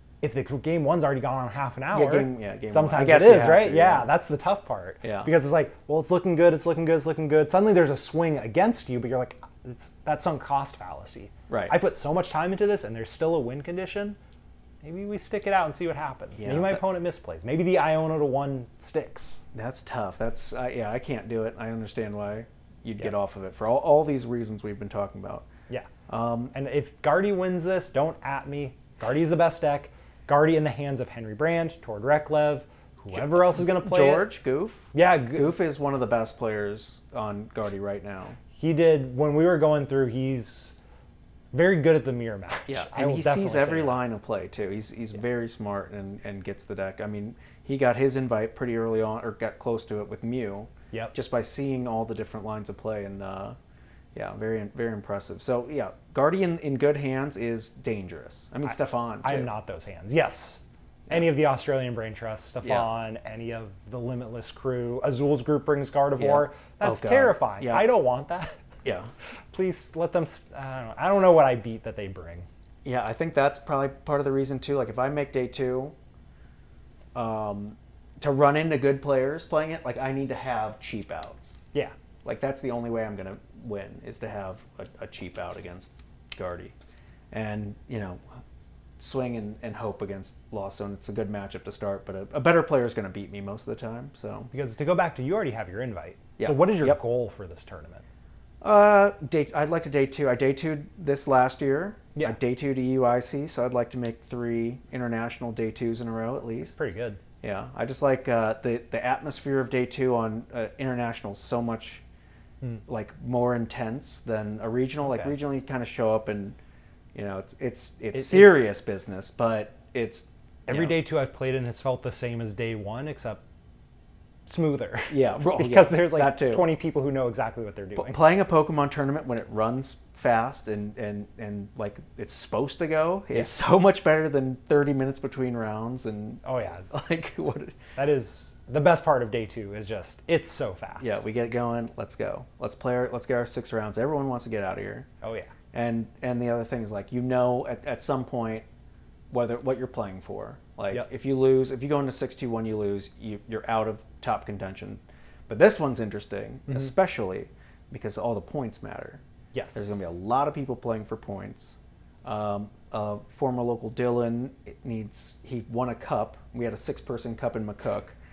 if the game one's already gone on half an hour, game- yeah, game one. I sometimes guess it you is, have right? to, yeah, yeah. that's the tough part. Yeah. Because it's like, well, it's looking good, it's looking good, it's looking good. Suddenly there's a swing against you, but you're like, it's, that's sunk cost fallacy. Right. I put so much time into this and there's still a win condition. Maybe we stick it out and see what happens. Yeah, Maybe my but- opponent misplays. Maybe the Iona to one sticks. That's tough. That's I yeah. I can't do it. I understand why you'd get off of it for all, all these reasons we've been talking about. Yeah. Um, And if Guardy wins this, don't at me. Guardy's the best deck. Guardy in the hands of Henry Brand, Tord Reklev, whoever else is going to play it. George Goof. Yeah, G- Goof is one of the best players on Guardy right now. he did when we were going through. He's very good at the mirror match. I and will he definitely sees say every that. line of play too. He's he's very smart and and gets the deck. I mean, he got his invite pretty early on, or got close to it with Mew. Yep. Just by seeing all the different lines of play, and uh, yeah, very very impressive. So yeah, Guardian in good hands is dangerous. I mean, Stefan. I am too. not those hands. Yes, any of the Australian Brain Trust, Yeah. Stefan, any of the Limitless crew, Azul's group brings Gardevoir. Yeah. That's Oh, God. terrifying. Yeah. I don't want that. Yeah. Please let them. s- I don't know. I don't know what I beat that they bring. Yeah, I think that's probably part of the reason too. Like if I make day two, um, to run into good players playing it, like I need to have cheap outs. Yeah. Like that's the only way I'm gonna win is to have a, a cheap out against Guardy, and you know, swing and, and hope against Lawson. It's a good matchup to start, but a, a better player is gonna beat me most of the time. So Because to go back to you already have your invite. Yeah. So what is your Yep. goal for this tournament? Uh, day, I'd like to day two. I day two this last year. Yeah. I day two to UIC, so I'd like to make three international day twos in a row at least. Pretty good. Yeah, I just like uh, the the atmosphere of day two on uh, international is so much like more intense than a regional. Like Hmm. Okay. regional, you kind of show up and you know it's it's it's It- it- serious business, but it's Every you know, day two I've played in has felt the same as day one, except smoother. Yeah, well, yeah, because there's like that too. 20 people who know exactly what they're doing. playing a Pokemon tournament when it runs fast and and and like it's supposed to go is so much better than 30 minutes between rounds and oh yeah, like what that is the best part of day two. Is just it's so fast. yeah we get going let's go let's play our, let's get our six rounds everyone wants to get out of here Oh yeah. and and the other thing is like you know at, at some point whether what you're playing for. Like Yep. if you lose, if you go into six two one, you lose, you you're out of top contention. But this one's interesting, especially because all the points matter. Yes. There's going to be a lot of people playing for points. Um, uh, former local Dylan needs he won a cup. We had a six-person cup in McCook,